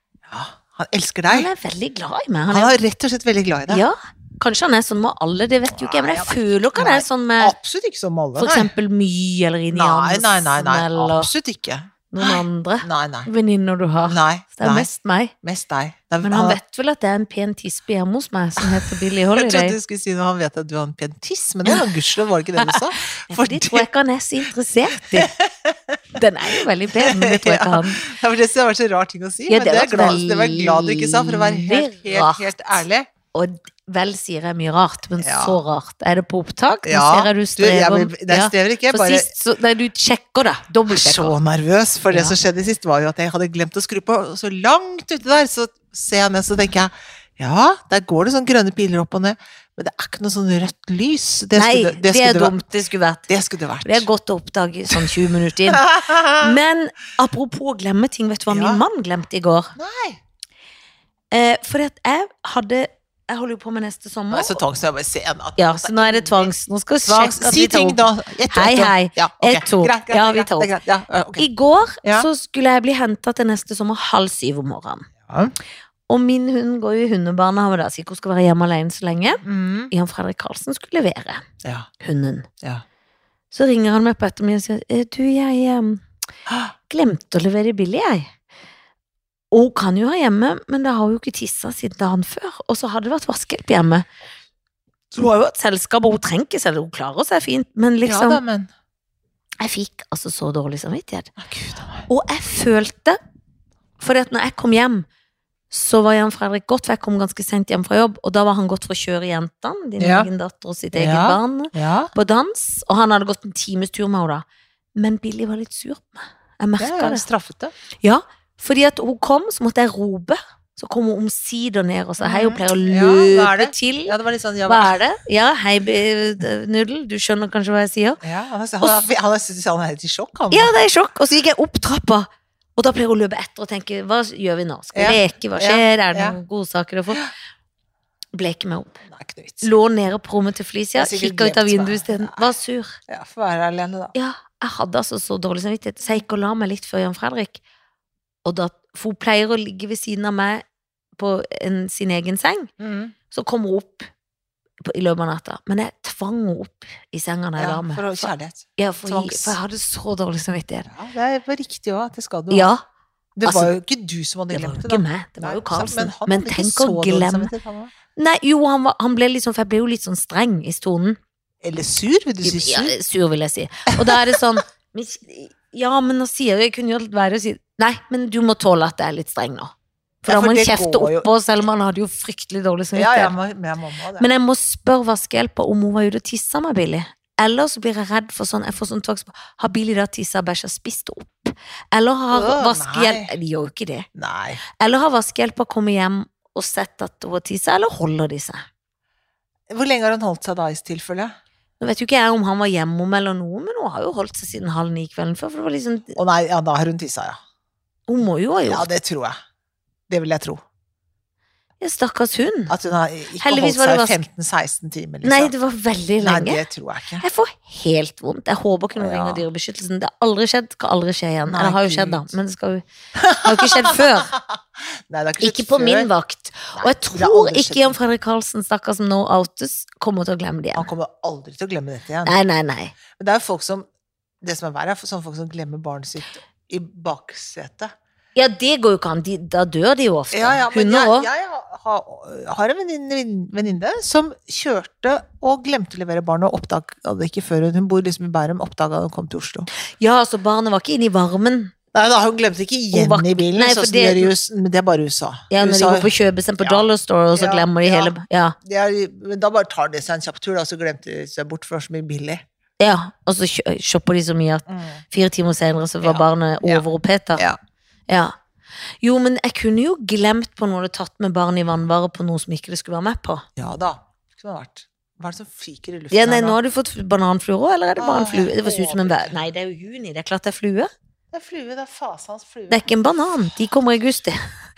Ja, han elsker deg. Han er veldig glad i meg. Han Han er, er rett og slett veldig glad i deg. ja, kanskje han er sånn med alle, det vet jo ikke jeg, men jeg føler ikke han Nei. er sånn med Absolutt ikke som alle. for nei. eksempel My eller Inni Nei, nei, nei, Hansen nei. eller Absolutt ikke. noen andre Nei, nei. venninner du har. Nei, Det er nei. mest meg. Mest deg. Det er- Ah, Men han vet vel at det er en pen tispe hjemme hos meg som heter Billie Jeg trodde Holiday. du skulle si noe, han vet at du har en pen tiss, men det var gudskjelov, var det ikke det du sa? For det tror jeg ikke han er så interessert i. Den er jo veldig pen, men det tror jeg ikke han Ja, for det synes jeg var så rar ting å si, Ja, men det det er var glad, det var jeg glad du ikke sa, for å være helt, veldig helt, helt ærlig. Og d- vel sier jeg mye rart, men Ja. så rart. Er det på opptak? Nå Ja, ser jeg du Du, jeg, strever. blir- nei, jeg strever ikke, jeg For bare sist, så, nei, du sjekker det. Dobbeltsjekker. så nervøs, for det Ja. som skjedde sist, var jo at jeg hadde glemt å skru på, og så langt ute der, så ser jeg ned, så tenker jeg ja, der går det sånn grønne piler opp og ned, men det er ikke noe sånn rødt lys. Det Nei, skulle det, det skulle er det vært- dumt. Det skulle vært. Det skulle det vært. Det er godt å oppdage sånn 20 minutter inn. Men apropos å glemme ting, vet du hva Ja. min mann glemte i går? Nei. Eh, fordi at jeg hadde Jeg holder jo på med Nå neste er sommer. jeg så tvang, så jeg bare ser en at Ja, så nå er det tvangs. Nå skal vi Tvang, sjekke at si vi tar ting, opp. da. Ett, to, Hei, ett, to. hei. Ja, ok. Ett, to. Greit, greit, Ja, vi greit, tar det er greit. Ja, ok. I går Ja. så skulle jeg bli henta til neste sommer halv syv om morgenen. Ja. Og min hund går jo i hundebarnehage, da, så ikke hun skal være hjemme alene så lenge. Mm. Jan Fredrik Karlsen skulle levere ja, hunden. ja. Så ringer han meg på ettermiddagen og sier «Eh, du, jeg em, glemte å levere Billy, jeg. Og hun kan jo ha hjemme, men da har hun jo ikke tissa siden dagen før. Og så hadde det vært vaskehjelp hjemme. Så hun har jo hatt selskap, og hun trenger ikke selv, hun klarer seg fint, men liksom ja da, men Jeg fikk altså så dårlig samvittighet. Å, Gud, a meg. Og jeg følte Fordi at når jeg kom hjem Så var Jan Fredrik godt For jeg kom ganske sent hjem fra jobb Og da var han godt for å kjøre jentene Din Ja. egen datter og sitt Ja. eget barn Ja. På dans Og han hadde gått en times tur med henne da Men Billy var litt sur på meg Jeg Det merket er det straffete. Ja, fordi at hun kom Så måtte jeg rope Så kom hun omsider ned og sa Hei, hun pleier å Ja, hva er løpe det? til Ja, det var litt sånn ja, Hva er det? Ja, hei, be- d- Nudel Du skjønner kanskje hva jeg sier Ja, han, er- han, er- han, er- han er helt i sjokk, han. Ja, det er sjokk. Og så gikk jeg opp trappa, og da pleier hun å løpe etter og tenke hva gjør vi nå? Skal vi Ja. leke? Hva Ja. skjer? Er det Ja. noen godsaker å få? Ble ikke med opp. Nei, ikke noe vits. Lå nede på rommet til Felicia, Jeg har sikkert kikka ut glemt av meg. vinduet isteden. Var sur. Ja, Få være alene, da. Ja, jeg hadde altså så dårlig samvittighet, så jeg gikk og la meg litt før Jan Fredrik. Og da, for hun pleier å ligge ved siden av meg på en, sin egen seng. Mm. Så kom hun opp på, i løpet av natta. Men jeg tvang henne opp i senga da jeg Ja, la meg. for å- kjærlighet. ja, for, å gi- tvangs. for jeg hadde så dårlig samvittighet. Ja, det er på riktig òg, at det skal du. ha. Ja, det altså, var jo ikke du som hadde Det var jo glemt det, da. ikke meg, det var jo Nei, Karlsen. sant, han Men hadde ikke tenk så å dårlig glemme samvittighet, han også. Nei, jo, han, var, han ble litt sånn, for jeg ble jo litt sånn streng i tonen. Eller sur, vil du si Ja, sur? sur, vil jeg si. Og da er det sånn men s- Ja, men nå sier jeg Jeg kunne jo latt være å si Nei, men du må tåle at jeg er litt streng nå. For Ja, for da må han det kjefte går jo- oppå, selv om han hadde jo fryktelig dårlig Ja, ja, samvittighet. med, med mamma, det. Men jeg må spørre vaskehjelpa om hun var ute og tissa med Billy. Eller så blir jeg redd for sånn Jeg får sånn tvangspå Har Billy da tissa og bæsja spist det opp? Eller har Åh, vaskehjelp nei. De gjør jo ikke det. Nei. Eller har vaskehjelpa kommet hjem og sett at hun har tissa, eller holder de seg? Hvor lenge har hun holdt seg da, i tilfelle? Nå vet jo ikke jeg om han var hjemom eller noe, men hun har jo holdt seg siden halv ni kvelden før. For det var liksom, Å nei, ja, da har hun tissa, ja. hun må jo ha Ja, gjort det tror jeg. Det vil jeg tro. det. Stakkars hund. At hun har ikke Heldigvis var det holdt vask- seg 15-16 timer, liksom. Nei, det var veldig Nei, lenge. det tror jeg ikke. Jeg får helt vondt. Jeg håper ikke noen Ja. ringer Dyrebeskyttelsen. Det har aldri skjedd, skal aldri skje igjen. Nei, Eller har jo Gud. skjedd, da, men det skal jo det har jo ikke skjedd før. Nei, det har Ikke skjedd på før. min vakt. Nei, det Og jeg har tror aldri skjedd. ikke Jan Fredrik Karlsen, stakkar som nå outes, kommer til å glemme det Han igjen. kommer aldri til å glemme dette igjen. Nei, nei, nei. Men det er jo folk som Det som er verre, er sånne folk som glemmer barnet sitt i baksetet. Ja, det går jo ikke an. De, da dør de jo ofte. Ja, ja, men Hunder jeg, òg. jeg har, har en venninne- venninne som kjørte og glemte å levere barnet, og oppdaga det ikke før hun Hun bor liksom i Bærum, oppdaga det og kom til Oslo. Ja, altså, barnet var ikke inne i varmen. Nei, da, hun glemte ikke igjen var- i bilen, Nei, for sånn som de det- gjør i US, men det er bare USA. Ja, når de USA går på kjøpesenter på Ja. Dollar Store, og så Ja, glemmer de ja. hele Ja, det er, men da bare tar de seg en kjapp tur, da, så glemte de seg bort, for det var så mye billig. ja. og så kjø- shopper de så mye at Mm. fire timer senere så var Ja. barnet Ja. overoppheta. Ja. Ja. Jo, men jeg kunne jo glemt på noe du hadde tatt med barnet i vannvare på noe som ikke det skulle være med på. Ja da. Det kunne vært Hva er det som fyker i luften Ja, her nei, nå har du fått bananfluer òg, eller er det bare en Å, flue? jeg Det var så ut som en håper bæ- Nei, det er jo juni, det er klart det er flue. Det er flue, det er fasans flue. Det er ikke en banan, de kommer i august, det.